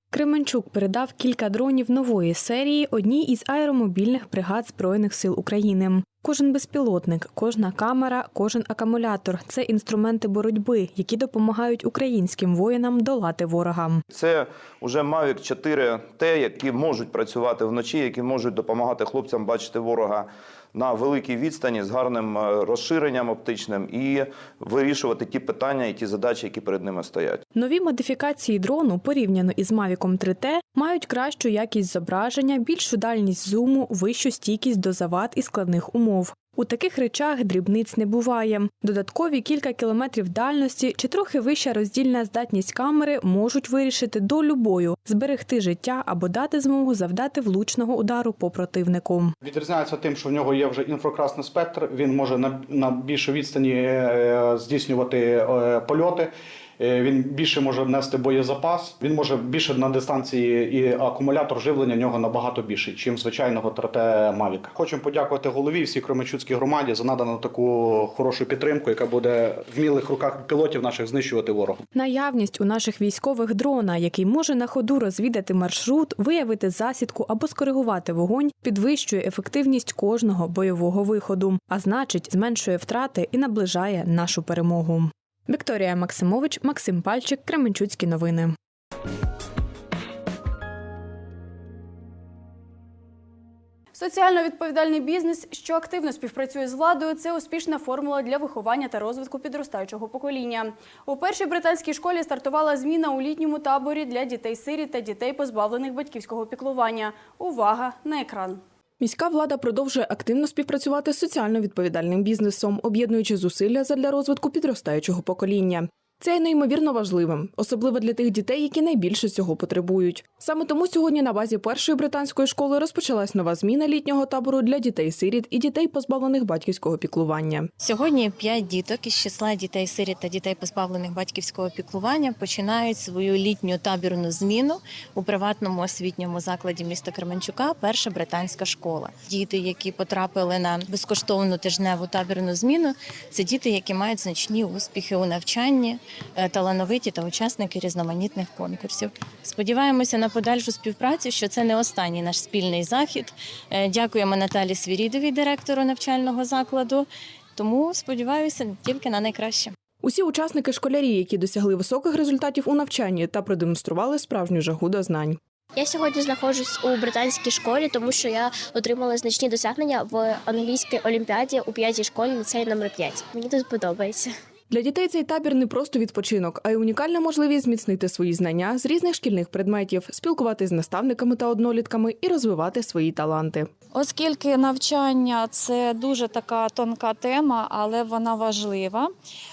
Кременчук передав кілька дронів нової серії одній із аеромобільних бригад Збройних сил України. Кожен безпілотник, кожна камера, кожен акумулятор це інструменти боротьби, які допомагають українським воїнам долати ворога. Це вже Mavic 4T, які можуть працювати вночі, які можуть допомагати хлопцям бачити ворога на великій відстані з гарним е, розширенням оптичним і вирішувати ті питання і ті задачі, які перед ними стоять. Нові модифікації дрону порівняно із Mavic 3T мають кращу якість зображення, більшу дальність зуму, вищу стійкість до завад і складних умов. У таких речах дрібниць не буває. Додаткові кілька кілометрів дальності чи трохи вища роздільна здатність камери можуть вирішити долю бою, зберегти життя або дати змогу завдати влучного удару по противнику. Відрізняється тим, що в нього є вже інфракрасний спектр. Він може на, більшій відстані е, здійснювати е, польоти. Е, Він більше може нести боєзапас. Він може більше на дистанції і акумулятор живлення в нього набагато більший, ніж звичайного 3T Mavic. Хочемо подякувати голові і всій Кременчуцькій громаді за надану таку хорошу підтримку, яка буде в мілих руках пілотів наших знищувати ворога. Наявність у наших військових дрона, який може на ходу розвідати маршрут, виявити засідку або скоригувати вогонь, підвищує ефективність кожного бойового виходу, а значить, зменшує втрати і наближає нашу перемогу. Вікторія Максимович, Максим Пальчик, Кременчуцькі новини. Соціально відповідальний бізнес, що активно співпрацює з владою, це успішна формула для виховання та розвитку підростаючого покоління. У першій британській школі стартувала зміна у літньому таборі для дітей-сиріт та дітей, позбавлених батьківського піклування. Увага на екран. Міська влада продовжує активно співпрацювати з соціально відповідальним бізнесом, об'єднуючи зусилля задля розвитку підростаючого покоління. Це є неймовірно важливим, особливо для тих дітей, які найбільше цього потребують. Саме тому сьогодні на базі першої британської школи розпочалась нова зміна літнього табору для дітей-сиріт і дітей, позбавлених батьківського піклування. Сьогодні п'ять діток із числа дітей сиріт та дітей, позбавлених батьківського піклування, починають свою літню табірну зміну у приватному освітньому закладі міста Кременчука. Перша британська школа. Діти, які потрапили на безкоштовну тижневу табірну зміну, це діти, які мають значні успіхи у навчанні, талановиті та учасники різноманітних конкурсів. Сподіваємося на подальшу співпрацю, що це не останній наш спільний захід. Е, Дякуємо Наталі Свірідовій, директору навчального закладу. Тому сподіваюся тільки на найкраще. Усі учасники школярі, які досягли високих результатів у навчанні та продемонстрували справжню жагу до знань. Я сьогодні знаходжусь у британській школі, тому що я отримала значні досягнення в англійській олімпіаді у п'ятій школі ліцею номер 5. Мені тут подобається. Для дітей цей табір не просто відпочинок, а й унікальна можливість зміцнити свої знання з різних шкільних предметів, спілкуватися з наставниками та однолітками і розвивати свої таланти. Оскільки навчання це дуже така тонка тема, але вона важлива.